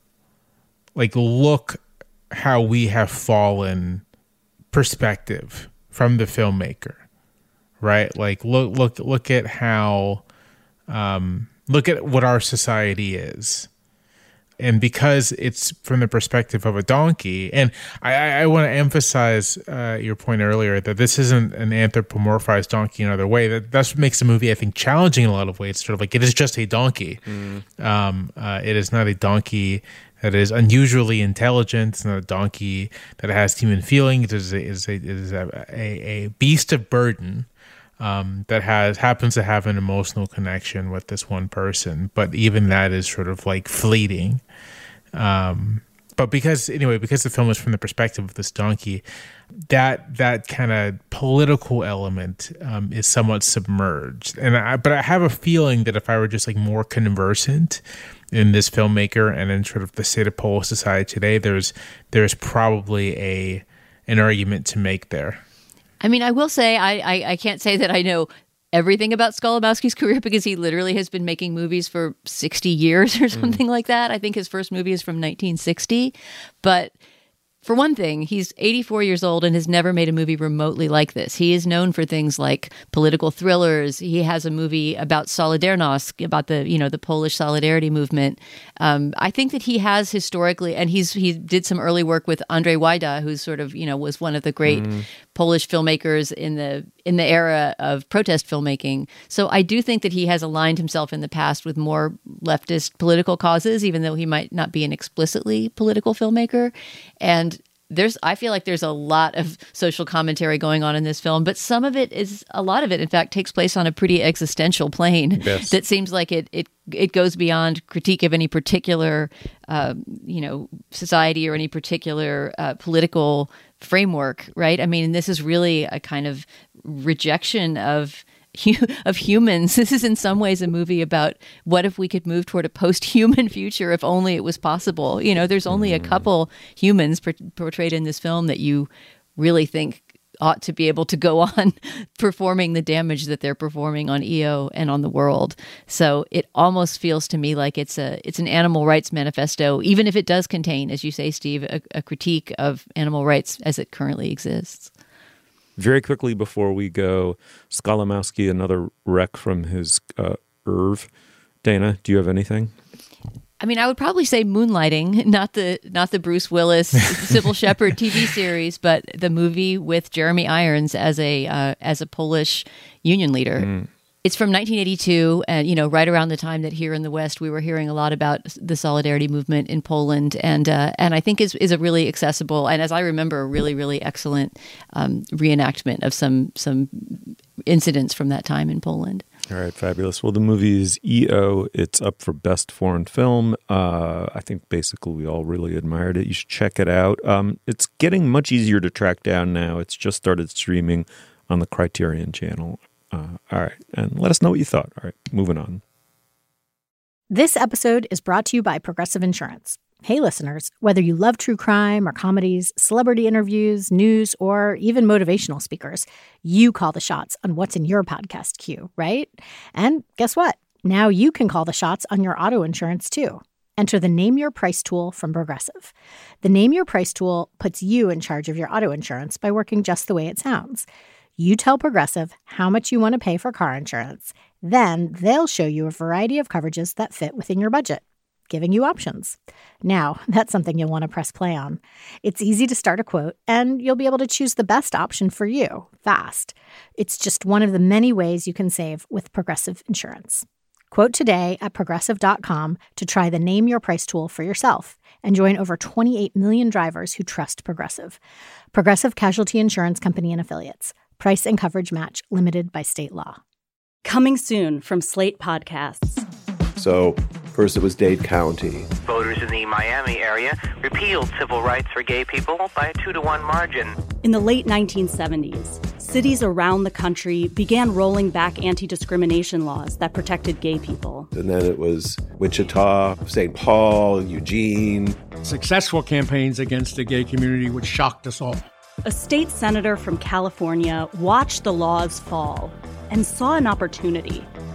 like look how we have fallen perspective from the filmmaker right? Like look look look at how um look at what our society is and because it's from the perspective of a donkey and i i, I want to emphasize uh, your point earlier that this isn't an anthropomorphized donkey in another way that that's what makes the movie i think challenging in a lot of ways sort of like it is just a donkey mm. um uh, it is not a donkey that is unusually intelligent. It's not a donkey that has human feelings. It is a, it is a, it is a, a, a beast of burden um, that has happens to have an emotional connection with this one person. But even that is sort of like fleeting. Um, but because anyway, because the film is from the perspective of this donkey, that that kind of political element um, is somewhat submerged. And I, but I have a feeling that if I were just like more conversant in this filmmaker and in sort of the state of Polish society today, there's there's probably a an argument to make there. I mean, I will say I, I, I can't say that I know everything about Skolimowski's career because he literally has been making movies for 60 years or hmm. something mm. like that. I think his first movie is from 1960, but for one thing, he's 84 years old and has never made a movie remotely like this. He is known for things like political thrillers. He has a movie about Solidarność, about the you know the Polish solidarity movement. Um, I think that he has historically, and he's he did some early work with Andrzej Wajda, who's sort of you know was one of the great mm. Polish filmmakers in the in the era of protest filmmaking. So I do think that he has aligned himself in the past with more leftist political causes, even though he might not be an explicitly political filmmaker. And there's I feel like there's a lot of social commentary going on in this film, but some of it is a lot of it in fact takes place on a pretty existential plane yes. that seems like it it it goes beyond critique of any particular uh, you know society or any particular uh, political framework, right? I mean, this is really a kind of rejection of of humans. This is in some ways a movie about what if we could move toward a post-human future if only it was possible. You know, there's only a mm. couple humans portrayed in this film that you really think ought to be able to go on performing the damage that they're performing on EO and on the world. So it almost feels to me like it's a it's an animal rights manifesto, even if it does contain, as you say, Steve, a, a critique of animal rights as it currently exists. Very quickly before we go, Skolimowski, another wreck from his uh, oeuvre. Dana, do you have anything? I mean, I would probably say Moonlighting, not the not the Bruce Willis Cybill Shepherd TV series, but the movie with Jeremy Irons as a uh, as a Polish union leader. Mm. It's from 1982, and you know, right around the time that here in the West we were hearing a lot about the solidarity movement in Poland, and uh, and I think is is a really accessible and, as I remember, a really really excellent um, reenactment of some some incidents from that time in Poland. All right, fabulous. Well, the movie is EO. It's up for Best Foreign Film. Uh, I think basically we all really admired it. You should check it out. Um, it's getting much easier to track down now. It's just started streaming on the Criterion channel. Uh, all right, and let us know what you thought. All right, moving on. This episode is brought to you by Progressive Insurance. Hey, listeners, whether you love true crime or comedies, celebrity interviews, news, or even motivational speakers, you call the shots on what's in your podcast queue, right? And guess what? Now you can call the shots on your auto insurance too. enter the Name Your Price tool from Progressive. The Name Your Price tool puts you in charge of your auto insurance by working just the way it sounds. You tell Progressive how much you want to pay for car insurance. Then they'll show you a variety of coverages that fit within your budget, giving you options. Now, that's something you'll want to press play on. It's easy to start a quote, and you'll be able to choose the best option for you fast. It's just one of the many ways you can save with Progressive Insurance. Quote today at progressive.com to try the Name Your Price tool for yourself and join over 28 million drivers who trust Progressive. Progressive Casualty Insurance Company and Affiliates. Price and coverage match limited by state law. Coming soon from Slate Podcasts. So, first it was Dade County. Voters in the Miami area repealed civil rights for gay people by a two to one margin. In the late 1970s, cities around the country began rolling back anti discrimination laws that protected gay people. And then it was Wichita, St. Paul, Eugene. Successful campaigns against the gay community, which shocked us all. A state senator from California watched the laws fall and saw an opportunity.